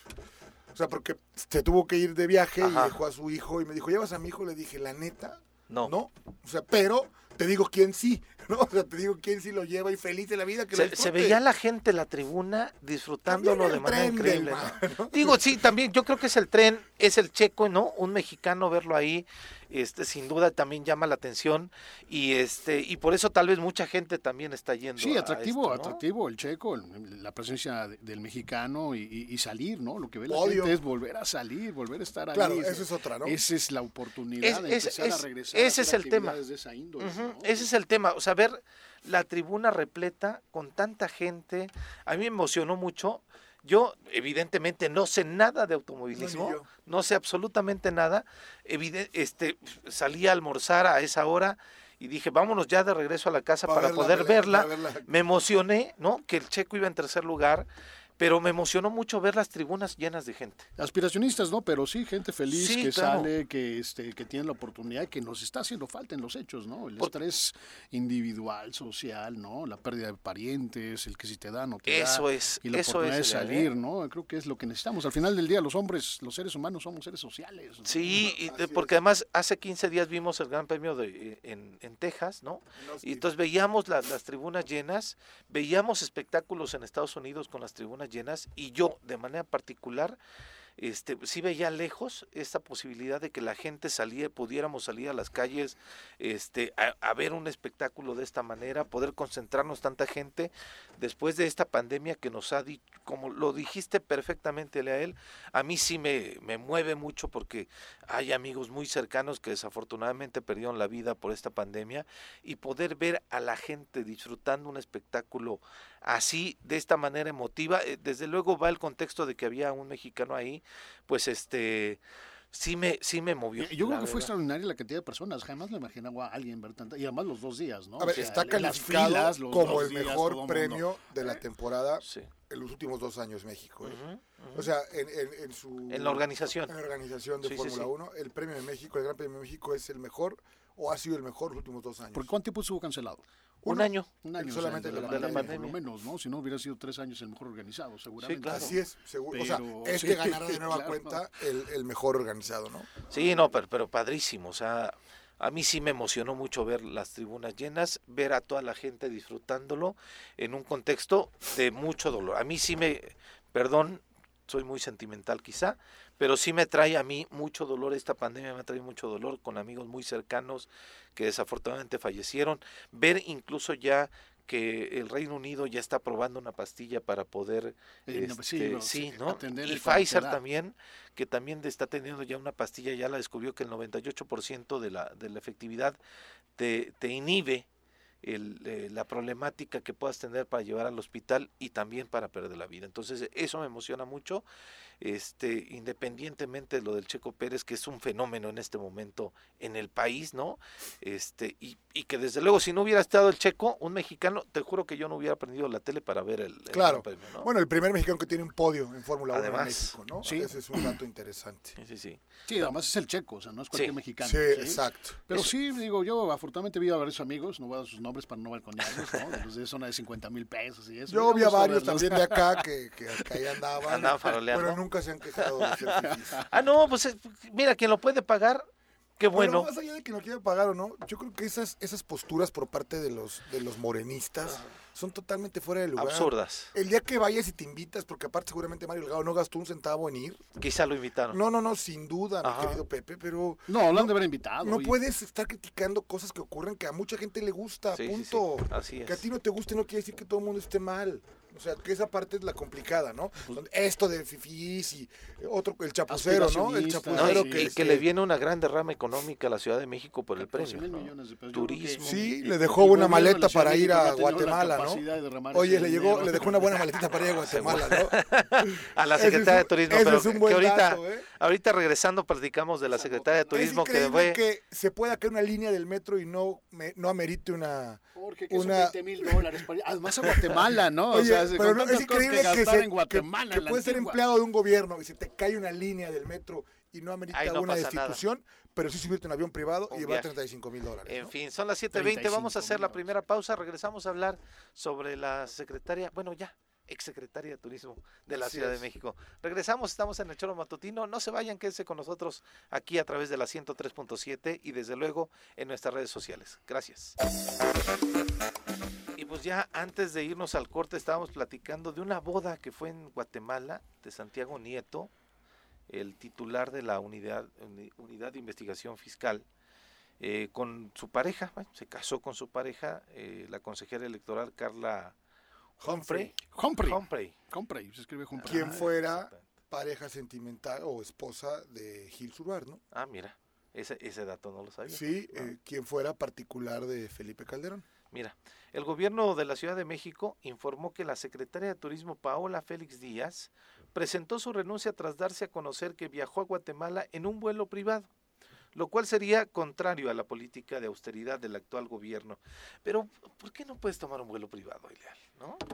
O sea, porque se tuvo que ir de viaje Ajá. y dejó a su hijo y me dijo, ¿llevas a mi hijo? Le dije, la neta, No. no. O sea, pero te digo quién sí, ¿no? O sea, te digo quién sí lo lleva y feliz de la vida que lo Se, se disfrute. veía la gente en la tribuna disfrutándolo de manera increíble. mar, ¿no? Digo, sí, también yo creo que es el tren, es el checo, ¿no? Un mexicano verlo ahí, este, sin duda también llama la atención y este y por eso tal vez mucha gente también está yendo. Sí, a atractivo, esto, ¿no? atractivo el checo, el- la presencia de- del mexicano y, y- y salir, ¿no? Lo que ve la gente es volver a salir, volver a estar ahí. Claro, esa es otra, ¿no? Esa es la oportunidad Es- de es- empezar a es- regresar. a ese hacer es el tema. actividades de esa índole. Ese es el tema, o sea, ver la tribuna repleta con tanta gente, a mí me emocionó mucho. Yo, evidentemente, no sé nada de automovilismo, No, sé absolutamente nada. Evide- este, salí a almorzar a esa hora y dije, vámonos ya de regreso a la casa Para para, verla, poder verla, verla. Me emocioné, ¿no? Que el checo iba en tercer lugar, pero me emocionó mucho ver las tribunas llenas de gente. Aspiracionistas, ¿no? Pero sí, gente feliz Sí, que claro. sale, que este, que tiene la oportunidad, que nos está haciendo falta en los hechos, ¿no? El Por- estrés individual, social, ¿no? La pérdida de parientes, el que si te da, no te da. Eso es, Y la eso oportunidad es, de Elian, salir, ¿eh? ¿no? Creo que es lo que necesitamos. Al final del día, los hombres, los seres humanos somos seres sociales. ¿no? Sí, y de- porque además hace 15 días vimos el Gran Premio de, en, en Texas, ¿no? Y entonces veíamos la- las tribunas llenas, veíamos espectáculos en Estados Unidos con las tribunas llenas y yo de manera particular este, sí veía lejos esta posibilidad de que la gente salía, pudiéramos salir a las calles este, a, a ver un espectáculo de esta manera, poder concentrarnos tanta gente después de esta pandemia que nos ha dicho, como lo dijiste perfectamente, Leael, a mí sí me, me mueve mucho porque hay amigos muy cercanos que desafortunadamente perdieron la vida por esta pandemia y poder ver a la gente disfrutando un espectáculo así, de esta manera emotiva, eh, desde luego va el contexto de que había un mexicano ahí, pues este sí me sí me movió. Yo creo que fue extraordinaria la cantidad de personas. Jamás me imaginaba a alguien ver tanta. Y además los dos días, ¿no? A ver, O sea, está las calificado filas, como el días, mejor mundo. premio de la temporada Sí. en los últimos dos años México. ¿eh? O sea, en, en- en su... En la organización. En la organización de Sí, sí, Fórmula sí. 1, el premio de México, el Gran Premio de México es el mejor o ha sido el mejor los últimos dos años. ¿Por cuánto tiempo estuvo cancelado? Un año. Un año. Solamente o sea, de la de la pandemia. pandemia, por lo menos, ¿no? Si no hubiera sido tres años el mejor organizado, seguramente. claro. Así es, seguro. o sea, Pero- es sí, que ganará de nueva claro. cuenta el, el mejor organizado, ¿no? Sí, no, pero, pero padrísimo. O sea, a mí sí me emocionó mucho ver las tribunas llenas, ver a toda la gente disfrutándolo en un contexto de mucho dolor. A mí sí me, perdón, soy muy sentimental quizá, pero sí me trae a mí mucho dolor, esta pandemia me trae mucho dolor con amigos muy cercanos que desafortunadamente fallecieron. Ver incluso ya que el Reino Unido ya está probando una pastilla para poder Eh, sí, este, no, sí, ¿no? Y Pfizer también, que también está teniendo ya una pastilla, ya la descubrió que el 98% de la, de la efectividad te, te inhibe el, eh, la problemática que puedas tener para llevar al hospital y también para perder la vida. Entonces, eso me emociona mucho. Este, independientemente de lo del Checo Pérez, que es un fenómeno en este momento en el país, ¿no? Este, y, y que desde luego si no hubiera estado el Checo, un mexicano, te juro que yo no hubiera prendido la tele para ver el, el Claro. Gran Premio, ¿no? Bueno, el primer mexicano que tiene un podio en Fórmula 1 en Además. México, ¿no? Sí. Ese es un dato interesante. Sí, sí, sí. Sí, además es el checo, o sea, no es cualquier Sí. mexicano. Sí, exacto. Pero sí, digo, yo afortunadamente vi a varios amigos, no voy a dar sus nombres para no balconearlos, ¿no? Los de zona de 50 mil pesos y eso. Yo vi a varios también de acá que, que, que ahí andaban. Andaban faroleando. Pero nunca se han quejado de ser fifís. Ah, no, pues eh, mira, quien lo puede pagar, qué bueno. Pero más allá de que no quieran pagar o no, yo creo que esas, esas posturas por parte de los, de los morenistas son totalmente fuera de lugar. Absurdas. El día que vayas y te invitas, porque aparte seguramente Mario Delgado no gastó un centavo en ir. Quizá lo invitaron. No, no, no, sin duda, mi Ajá. querido Pepe, pero No, lo han de haber invitado. no puedes estar criticando cosas que ocurren que a mucha gente le gusta, Sí, sí, punto. sí, así es. Que a ti no te guste no quiere decir que todo el mundo esté mal. O sea, que esa parte es la complicada, ¿no? Donde Esto de fifís y otro, el chapucero, ¿no? El No, chapucero y, que, y que le viene una gran derrama económica a la Ciudad de México por el 14 premio. mil ¿no? millones de pesos. Yo creo que- Turismo. Sí, y- le dejó una maleta para ir a Guatemala, ¿no? Oye, le llegó, dinero. le dejó una buena maletita para ir a Guatemala, ¿no? A la secretaria de Turismo, ese pero es un que buen ahorita, dato, ¿eh? ahorita regresando platicamos de la secretaria de Turismo es que fue... que se pueda caer una línea del metro y no, me- no amerite una... Porque que una- son 20 mil dólares. para ir- Además a Guatemala, ¿no? Oye, pero no, es increíble que, gastar se, en Guatemala. que, puedes ser empleado de un gobierno y se te cae una línea del metro y no amerita no una nada. destitución, pero sí subirte en un avión privado Un y llevar viaje. 35 mil dólares. En ¿no? fin, son las 7.20, vamos a 35 hacer la primera pausa, regresamos a hablar sobre la secretaria, bueno ya, exsecretaria de Turismo de la Así Ciudad es. de México. Regresamos, estamos en el Choro Matutino, no se vayan, quédense con nosotros aquí a través de la 103.7 y desde luego en nuestras redes sociales. Gracias. Y pues ya antes de irnos al corte estábamos platicando de una boda que fue en Guatemala de Santiago Nieto, el titular de la unidad, uni- unidad de investigación fiscal, eh, con su pareja, bueno, se casó con su pareja, eh, la consejera electoral Carla Humphrey. Humphrey. Humphrey. Humphrey, se escribe Humphrey. Quien Ah, fuera pareja sentimental o esposa de Gil Subar, ¿no? Ah, mira, ese, ese dato no lo sabía. Sí, Ah. eh, quien fuera particular de Felipe Calderón. Mira, el gobierno de la Ciudad de México informó que la secretaria de Turismo Paola Félix Díaz presentó su renuncia tras darse a conocer que viajó a Guatemala en un vuelo privado, lo cual sería contrario a la política de austeridad del actual gobierno. Pero, ¿por qué no puedes tomar un vuelo privado, Ileal? ¿No?